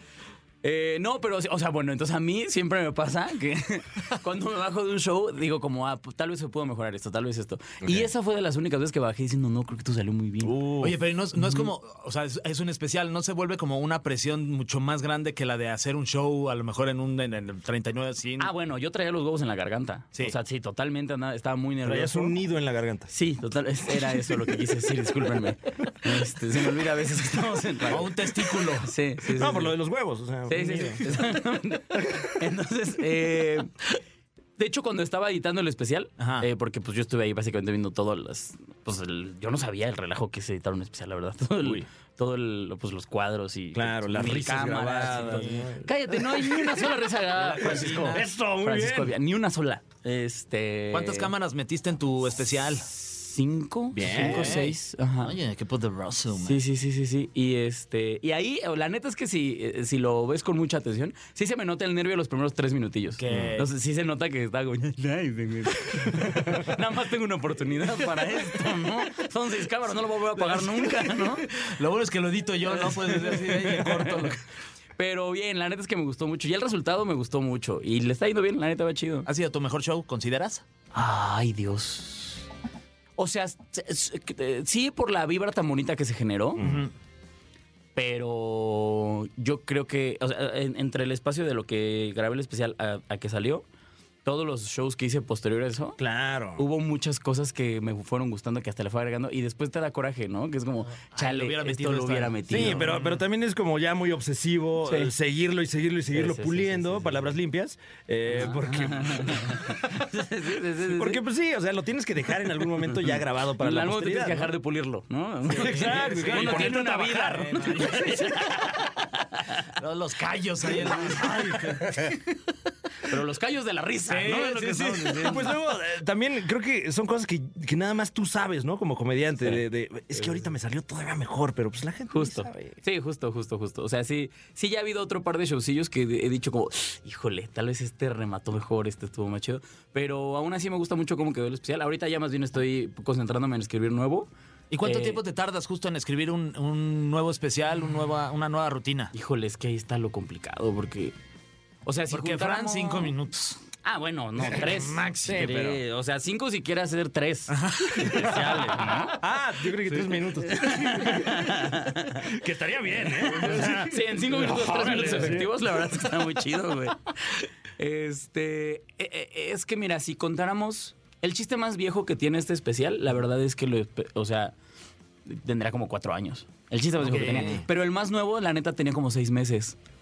Eh, no, pero, o sea, bueno, entonces a mí siempre me pasa que cuando me bajo de un show, digo como, ah, pues, tal vez se pudo mejorar esto, tal vez esto. Y esa fue de las únicas veces que bajé diciendo, no, creo que tú salió muy bien. Uh. Oye, pero no, es- no es como, o sea, es, es un especial, no se vuelve como una presión mucho más grande que la de hacer un show, a lo mejor en un en el 39 sin. Ah, bueno, yo traía los huevos en la garganta. Sí. O sea, sí, totalmente, andaba- estaba muy Traías nervioso. un nido en la garganta. Sí, total, es- era eso lo que quise decir, discúlpenme. Este, se me olvida a veces que estamos en... o un testículo. Sí, sí, sí. No, sí. por lo de los huevos. O sea, Sí, sí, sí. Exactamente. Entonces, eh, de hecho, cuando estaba editando el especial, Ajá. eh, porque pues yo estuve ahí básicamente viendo todas las. Pues el- yo no sabía el relajo que es editar un especial, la verdad. Todo el, todo el- pues, los cuadros y. Claro, las mil risas cámaras y grabadas, todo. Cállate, no hay ni una sola risa grabada, Francisco. Eso, muy Francisco, bien. Avia, ni una sola. Este. ¿Cuántas cámaras metiste en tu especial? Cinco. Bien. Cinco, seis. Ajá. Oye, qué puto Russell, man. Sí, sí, sí, sí, sí. Y este, y ahí, la neta es que si, eh, si lo ves con mucha atención, sí se me nota el nervio los primeros tres minutillos. ¿Qué? Entonces sí se nota que está como, Nada más tengo una oportunidad para esto, ¿no? Son seis cámaras, no lo voy a pagar nunca, ¿no? Lo bueno es que lo edito yo, no puedes decir ahí le corto. lo que- Pero bien, la neta es que me gustó mucho. Y el resultado me gustó mucho. Y le está yendo bien, la neta va chido. ¿Ha sido tu mejor show, consideras? Ay, Dios. O sea, s- s- eh, sí por la vibra tan bonita que se generó. Pero yo creo que, o sea, en- entre el espacio de lo que grabé el especial a, a que salió, todos los shows que hice posterior a eso, Claro. hubo muchas cosas que me fueron gustando, que hasta le fue agregando, y después te da coraje, ¿no? Que es como, Ah, chale, lo hubiera esto metido, lo esto. hubiera metido. Sí, pero, pero también es como ya muy obsesivo Sí. el seguirlo y seguirlo y seguirlo sí, sí, puliendo, sí, sí, sí. palabras limpias, eh, porque, Sí, sí, sí, sí, sí. porque pues sí, o sea, lo tienes que dejar en algún momento ya grabado para la Algo te tienes posteridad. que dejar ¿no? de pulirlo, ¿no? Exacto, Sí, claro, y uno ponerte tiene a una vida. trabajar, ¿no? Todos los callos ahí en la... Ay, Pero los callos de la risa, Sí, ¿no? Es lo sí, que sí. son, sí. Pues luego, eh, también creo que son cosas que, que nada más tú sabes, ¿no? Como comediante, de, de, es que ahorita me salió todavía mejor, pero pues la gente ni Justo. sabe. Sí, justo, justo, justo. O sea, sí, sí ya ha habido otro par de showcillos que he dicho como, híjole, tal vez este remató mejor, este estuvo más chido. Pero aún así me gusta mucho cómo quedó el especial. Ahorita ya más bien estoy concentrándome en escribir nuevo. ¿Y cuánto Eh, tiempo te tardas justo en escribir un, un nuevo especial, un nueva, una nueva rutina? Híjole, es que ahí está lo complicado porque... O sea, si Porque Fran, juntáramos- cinco minutos. Ah, bueno, no, tres. Máximo. Sí, pero- O sea, cinco si quieres hacer tres especiales, ¿no? Ah, yo creo que tres minutos. que estaría bien, ¿eh? Sí, en cinco minutos, tres minutos efectivos, la verdad es que está muy chido, güey. Este, e- e- es que mira, si contáramos el chiste más viejo que tiene este especial, la verdad es que lo, espe- o sea, tendrá como cuatro años. El chiste más viejo que tenía. Pero el más nuevo, la neta, tenía como seis meses.